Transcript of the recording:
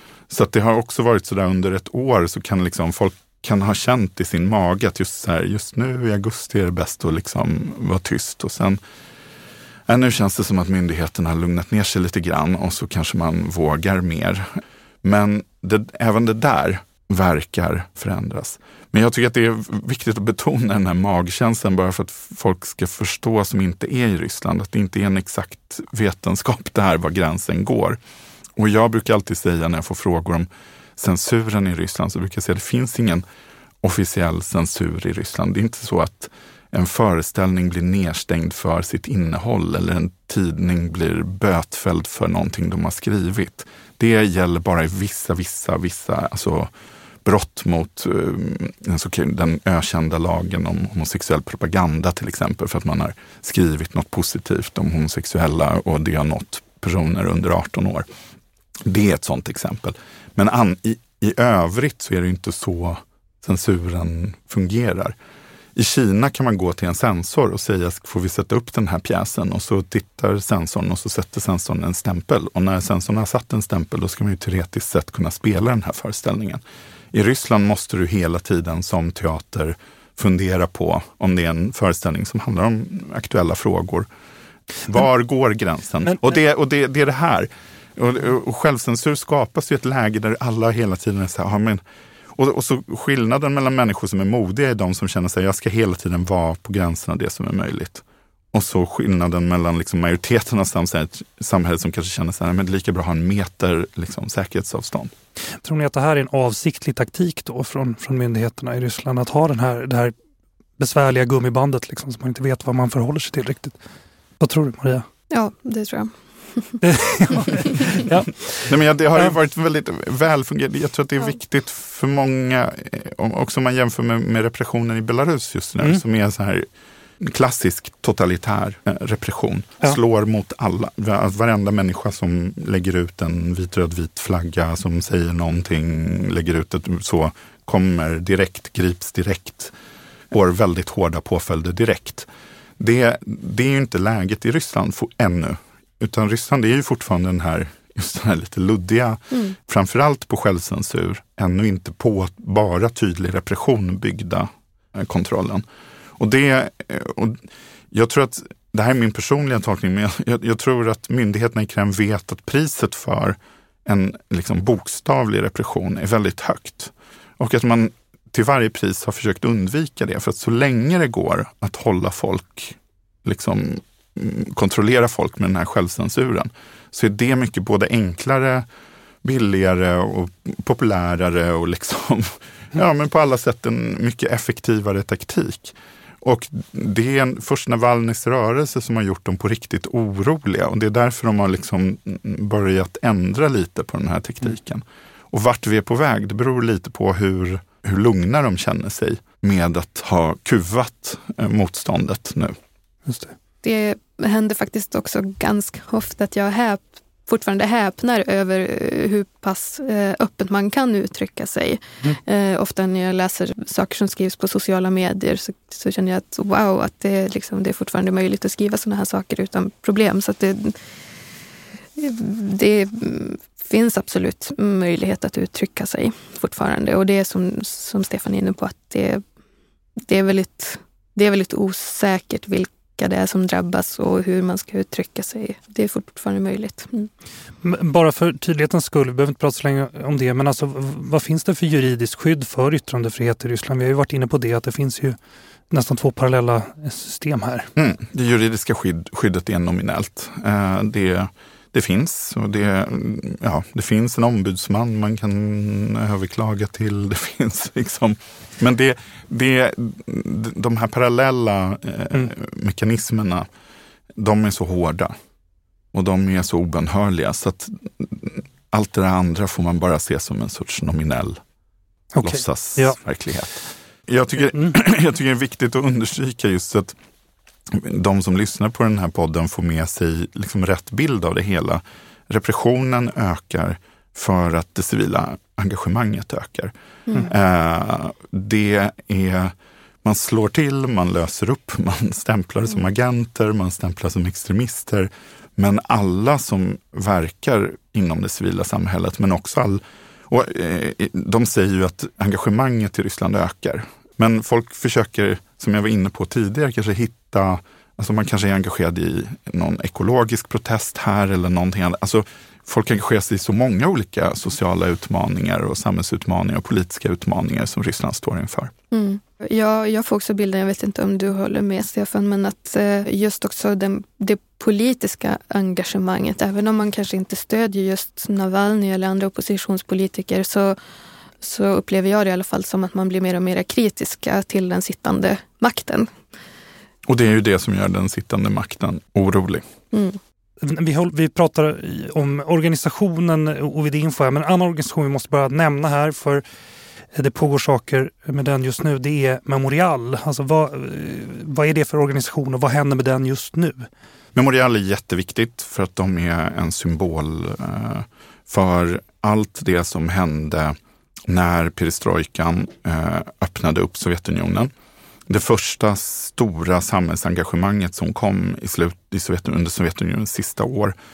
Så att det har också varit så där under ett år så kan liksom folk kan ha känt i sin mage att just, så här, just nu i augusti är det bäst att liksom vara tyst. Och sen, äh, nu känns det som att myndigheterna har lugnat ner sig lite grann och så kanske man vågar mer. Men det, även det där verkar förändras. Men jag tycker att det är viktigt att betona den här magkänslan bara för att folk ska förstå som inte är i Ryssland, att det inte är en exakt vetenskap det här var gränsen går. Och jag brukar alltid säga när jag får frågor om censuren i Ryssland så brukar jag säga att det finns ingen officiell censur i Ryssland. Det är inte så att en föreställning blir nedstängd för sitt innehåll eller en tidning blir bötfälld för någonting de har skrivit. Det gäller bara i vissa, vissa, vissa alltså brott mot eh, alltså, den ökända lagen om homosexuell propaganda till exempel för att man har skrivit något positivt om homosexuella och det har nått personer under 18 år. Det är ett sådant exempel. Men an, i, i övrigt så är det inte så censuren fungerar. I Kina kan man gå till en sensor och säga, får vi sätta upp den här pjäsen? Och så tittar sensorn och så sätter sensorn en stämpel. Och när sensorn har satt en stämpel, då ska man ju teoretiskt sett kunna spela den här föreställningen. I Ryssland måste du hela tiden som teater fundera på om det är en föreställning som handlar om aktuella frågor. Var går gränsen? Men, och det, och det, det är det här. Och, och självcensur skapas i ett läge där alla hela tiden är så här, men, och, och, så skillnaden mellan människor som är modiga är de som känner sig, jag ska hela tiden vara på gränsen av det som är möjligt. Och så skillnaden mellan liksom majoriteten av samhället, samhället som kanske känner sig, men det är lika bra att ha en meter liksom, säkerhetsavstånd. Tror ni att det här är en avsiktlig taktik då från, från myndigheterna i Ryssland? Att ha den här, det här besvärliga gummibandet liksom, så man inte vet vad man förhåller sig till riktigt. Vad tror du Maria? Ja, det tror jag. Ja. Nej, men det har ju varit väldigt välfungerande. Jag tror att det är viktigt för många, eh, också om man jämför med, med repressionen i Belarus just nu, mm. som är så här klassisk totalitär eh, repression. Ja. Slår mot alla. Varenda människa som lägger ut en vit, röd, vit flagga, som säger någonting, lägger ut ett så, kommer direkt, grips direkt, får väldigt hårda påföljder direkt. Det, det är ju inte läget i Ryssland för, ännu. Utan Ryssland är ju fortfarande den här, just den här lite luddiga, mm. framförallt på självcensur, ännu inte på bara tydlig repression byggda eh, kontrollen. Och det, eh, och jag tror att, det här är min personliga tolkning, men jag, jag tror att myndigheterna i Kreml vet att priset för en liksom, bokstavlig repression är väldigt högt. Och att man till varje pris har försökt undvika det. För att så länge det går att hålla folk liksom, kontrollera folk med den här självcensuren, så är det mycket både enklare, billigare och populärare och liksom, ja, men på alla sätt en mycket effektivare taktik. Och det är en, först Navalnys rörelse som har gjort dem på riktigt oroliga och det är därför de har liksom börjat ändra lite på den här tekniken. Och vart vi är på väg, det beror lite på hur, hur lugna de känner sig med att ha kuvat eh, motståndet nu. Just det det händer faktiskt också ganska ofta att jag häp, fortfarande häpnar över eh, hur pass eh, öppet man kan uttrycka sig. Mm. Eh, ofta när jag läser saker som skrivs på sociala medier så, så känner jag att wow, att det, liksom, det är fortfarande möjligt att skriva sådana här saker utan problem. Så det, det finns absolut möjlighet att uttrycka sig fortfarande. Och det är som, som Stefan är inne på, att det, det, är, väldigt, det är väldigt osäkert vilka vilka det är som drabbas och hur man ska uttrycka sig. Det är fortfarande möjligt. Mm. Bara för tydlighetens skull, vi behöver inte prata så länge om det, men alltså, vad finns det för juridiskt skydd för yttrandefrihet i Ryssland? Vi har ju varit inne på det, att det finns ju nästan två parallella system här. Mm. Det juridiska skydd, skyddet är nominellt. Eh, det det finns. Och det, ja, det finns en ombudsman man kan överklaga till. Det finns liksom, men det, det, de här parallella eh, mm. mekanismerna, de är så hårda. Och de är så obönhörliga så att allt det andra får man bara se som en sorts nominell okay. låtsasverklighet. Ja. Jag, tycker, mm. jag tycker det är viktigt att understryka just att de som lyssnar på den här podden får med sig liksom rätt bild av det hela. Repressionen ökar för att det civila engagemanget ökar. Mm. Eh, det är, man slår till, man löser upp, man stämplar som mm. agenter, man stämplar som extremister. Men alla som verkar inom det civila samhället, men också all... Och, eh, de säger ju att engagemanget i Ryssland ökar. Men folk försöker, som jag var inne på tidigare, kanske hitta Alltså man kanske är engagerad i någon ekologisk protest här eller någonting annat. Alltså folk engagerar sig i så många olika sociala utmaningar och samhällsutmaningar och politiska utmaningar som Ryssland står inför. Mm. Ja, jag får också bilden, jag vet inte om du håller med Stefan, men att eh, just också den, det politiska engagemanget, även om man kanske inte stödjer just Navalny eller andra oppositionspolitiker, så, så upplever jag det i alla fall som att man blir mer och mer kritiska till den sittande makten. Och det är ju det som gör den sittande makten orolig. Mm. Vi, vi pratar om organisationen och här, men en annan organisation vi måste bara nämna här för det pågår saker med den just nu. Det är Memorial. Alltså vad, eh, vad är det för organisation och vad händer med den just nu? Memorial är jätteviktigt för att de är en symbol eh, för allt det som hände när perestrojkan eh, öppnade upp Sovjetunionen det första stora samhällsengagemanget som kom i slut, i Sovjetunionen, under Sovjetunionens sista år